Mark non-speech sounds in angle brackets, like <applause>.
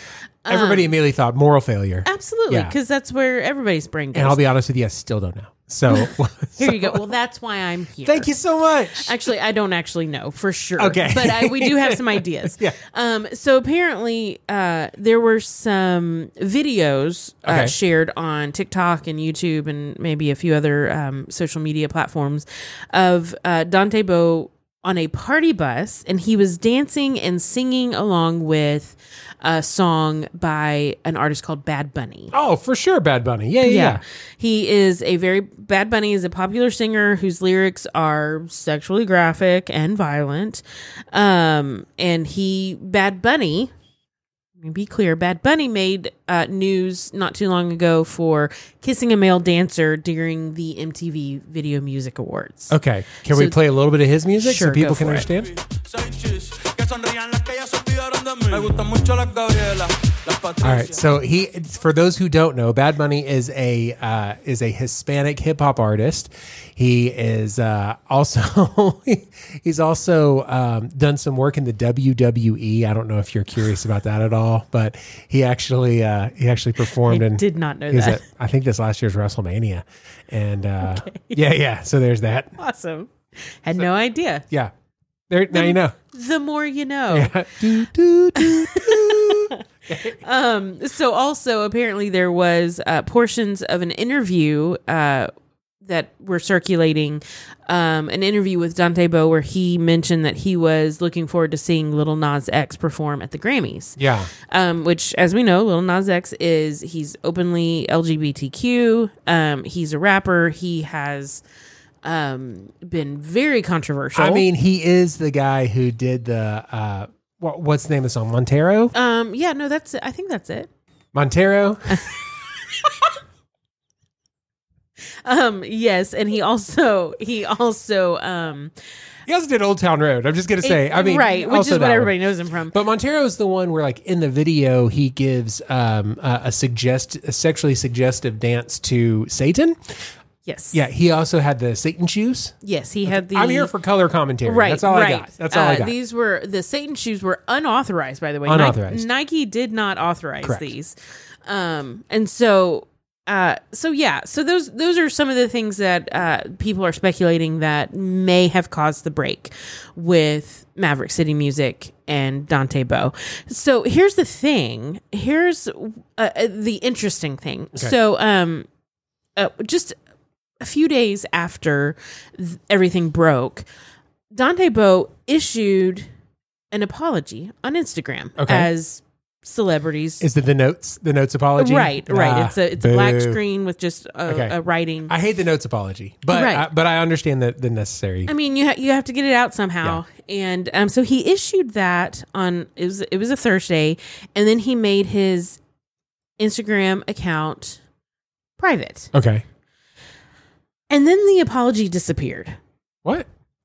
um, Everybody immediately thought moral failure. absolutely Yeah. because that's where everybody's brain And I'll goes be honest with you, I still don't know. <laughs> So, <laughs> here you go well that's why i'm here thank you so much. Actually, I don't actually know for sure. Okay. but I, we do have <laughs> some ideas. Yeah. Um. So apparently, uh, there were some videos uh, Okay. shared on TikTok and YouTube and maybe a few other um, social media platforms of uh, Dante Bo on a party bus, and he was dancing and singing along with a song by an artist called Bad Bunny. oh, for sure, Bad Bunny. Yeah, yeah. yeah. He is a very Bad Bunny is a popular singer whose lyrics are sexually graphic and violent. Um and he Bad Bunny let me be clear, Bad Bunny made uh, news not too long ago for kissing a male dancer during the MTV Video Music Awards. Okay. Can we So- play a little bit of his music so Sure, people go can for it. understand? Soy chis, que sonrían las que ya se olvidaron de mí. Me gustan mucho las Gabriela, las Patricia. All right. So he, for those who don't know, Bad Bunny is a uh, is a Hispanic hip hop artist. He is uh, <laughs> also he's also um, done some work in the WWE. I don't know if you're curious about that at all, but he actually uh, he actually performed I in. did not know he was that. at, I think this last year's WrestleMania, and uh, yeah, yeah. So there's that. Awesome. Had no idea. Yeah. There, now you know. The more you know. <laughs> do, do, do, do. Um, so also apparently there was uh, portions of an interview uh, that were circulating um, an interview with Dante Bo where he mentioned that he was looking forward to seeing Little Nas X perform at the Grammys. Yeah. Um, which, as we know, Lil Nas X is he's openly LGBTQ. Um, he's a rapper. He has um, been very controversial. I mean, he is the guy who did the uh, what, what's the name of the song? Montero. um, yeah, no, that's it. I think that's it. Montero. Um, yes, and he also he also um He also did Old Town Road. I'm just gonna say. I mean, right, which is also what that one. everybody knows him from. But Montero is the one where, like, in the video, he gives um, a, a suggest a sexually suggestive dance to Satan. yes. Yeah, he also had the Satan shoes. Yes, he had the I'm here for color commentary. Right. That's all right. I got. That's all I Uh, got. These were the Satan shoes were unauthorized, by the way. Unauthorized. Nike, Nike did not authorize Correct. these. Um, and so uh so yeah, so those those are some of the things that uh people are speculating that may have caused the break with Maverick City Music and Dante Bow. So here's the thing. Here's uh, uh, the interesting thing. So um uh, just a few days after th- everything broke, Dante Bo issued an apology on Instagram Okay. as celebrities. is it the notes? The notes apology? right, right. Ah, it's a it's a black boo. screen with just a, Okay. a writing. I hate the notes apology, but Right. I, but I understand the the necessary. I mean, you ha- you have to get it out somehow, and um, so he issued that on it was it was a Thursday, and then he made his Instagram account private, okay. and then the apology disappeared. What?